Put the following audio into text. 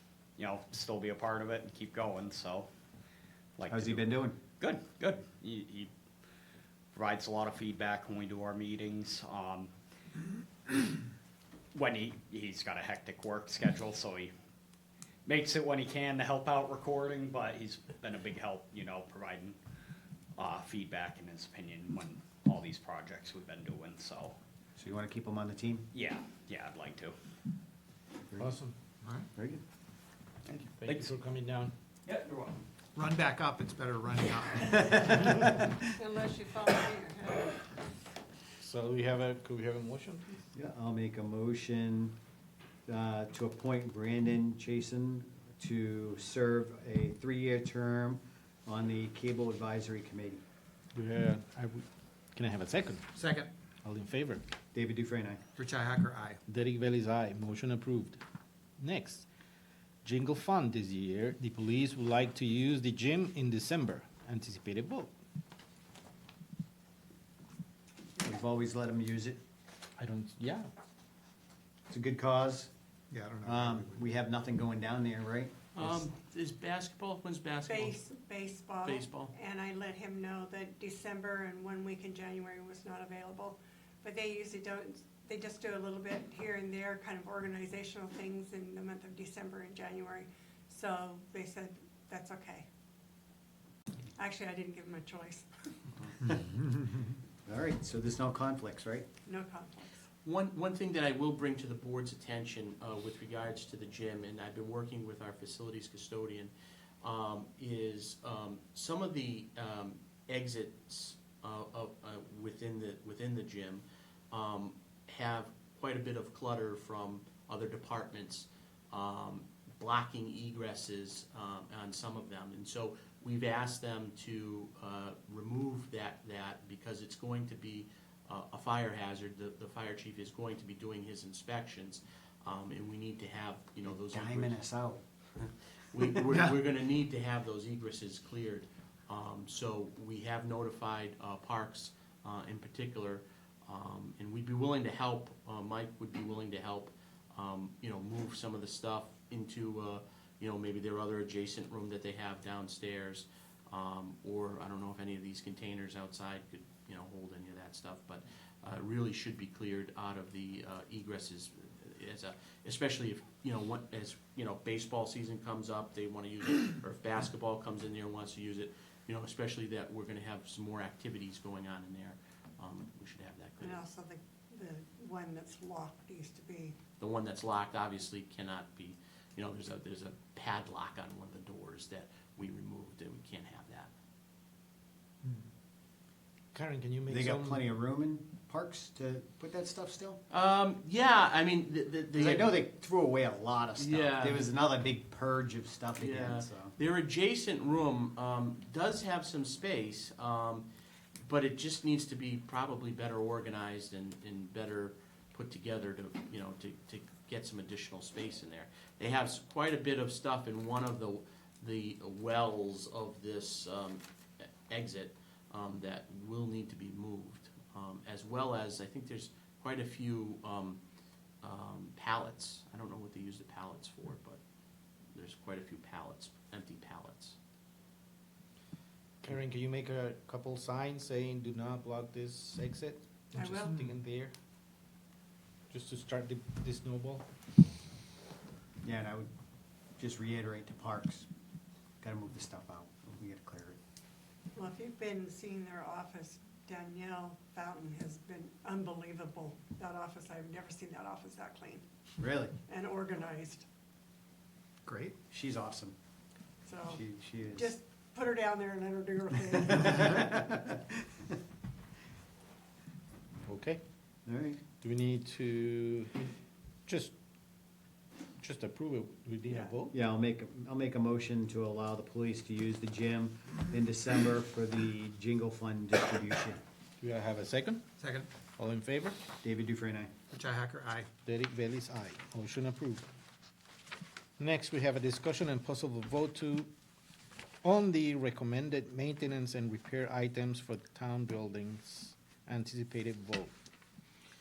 you know, still be a part of it and keep going, so. like How's to he do- been doing? Good, good. He, he provides a lot of feedback when we do our meetings. Um, when he, he's got a hectic work schedule, so he makes it when he can to help out recording, but he's been a big help, you know, providing uh, feedback and his opinion when all these projects we've been doing, so. So you want to keep him on the team? Yeah, yeah, I'd like to. Awesome. Very good. Thank you for coming down. Yeah, you're welcome. Run back up, it's better running up. Unless you follow me. So we have a, could we have a motion, please? Yeah, I'll make a motion uh, to appoint Brandon Chason to serve a three-year term on the Cable Advisory Committee. Yeah, I would- Can I have a second? Second, All in favor? David Dufresne, aye. Richi Hacker, aye. Derek Bailey's aye. Motion approved. Next, jingle fund this year. The police would like to use the gym in December. Anticipated vote. We've always let him use it. I don't, yeah. It's a good cause. Yeah, I don't know. Um, We have nothing going down there, right? Um, is basketball, when's basketball? Base, baseball. Baseball. And I let him know that December and one week in January was not available. But they usually don't, they just do a little bit here and there, kind of organizational things in the month of December and January. So they said, that's okay. Actually, I didn't give him a choice, All right, so there's no conflicts, right? no conflicts. One, one thing that I will bring to the board's attention uh, with regards to the gym, and I've been working with our facilities custodian, um, is um, some of the um, exits uh, of, uh, within the, within the gym um, have quite a bit of clutter from other departments um, blocking egresses um, on some of them. And so we've asked them to uh, remove that, that because it's going to be uh, a fire hazard. The, the fire chief is going to be doing his inspections, um, and we need to have, you know, those. Diamond egresses- us out. we, we're, we're gonna need to have those egresses cleared. Um, so we have notified, uh, parks, uh, in particular, um, and we'd be willing to help, uh, Mike would be willing to help, um, you know, move some of the stuff into, uh, you know, maybe their other adjacent room that they have downstairs. Um, or I don't know if any of these containers outside could, you know, hold any of that stuff, but, uh, it really should be cleared out of the, uh, egresses as a, especially if, you know, what, as, you know, baseball season comes up, they wanna use it, or if basketball comes in there and wants to use it, you know, especially that we're gonna have some more activities going on in there, um, we should have that And clear. also the, the one that's locked used to be, The one that's locked obviously cannot be, you know, there's a, there's a padlock on one of the doors that we removed, and we can't have that. Karen, can you make They got some? plenty of room in parks to put that stuff still? Um, yeah, I mean, the, the. Because I know they threw away a lot of stuff. Yeah. There was another big purge of stuff Yeah. again, so. Their adjacent room um, does have some space, um, but it just needs to be probably better organized and, and better put together to, you know, to, to get some additional space in there. They have s- quite a bit of stuff in one of the, the wells of this um, e- exit um, that will need to be moved, um, as well as, I think there's quite a few um, um, pallets. I don't know what they use the pallets for, but there's quite a few pallets, empty pallets. Karen, can you make a couple signs saying do not block this exit? I Just will. Something in there, just to start the, the snowball. Yeah, and I would just reiterate to parks, gotta move the stuff out, we gotta clear it. well, if you've been seeing their office, Danielle Fountain has been unbelievable. That office, I've never seen that office that clean Really? and organized, Great. She's awesome. so. She, she is. Oh. Just put her down there and let her do her thing. Okay. All right, Do we need to, just, just approve it, we need a Yeah. vote? yeah, I'll make, a- I'll make a motion to allow the police to use the gym in December for the jingle fund distribution. Do I have a second? Second, All in favor? David Dufresne, aye. Richi Hacker, aye. Derek Bailey's aye. Motion approved. Next, we have a discussion and possible vote to, on the recommended maintenance and repair items for the town buildings. Anticipated vote.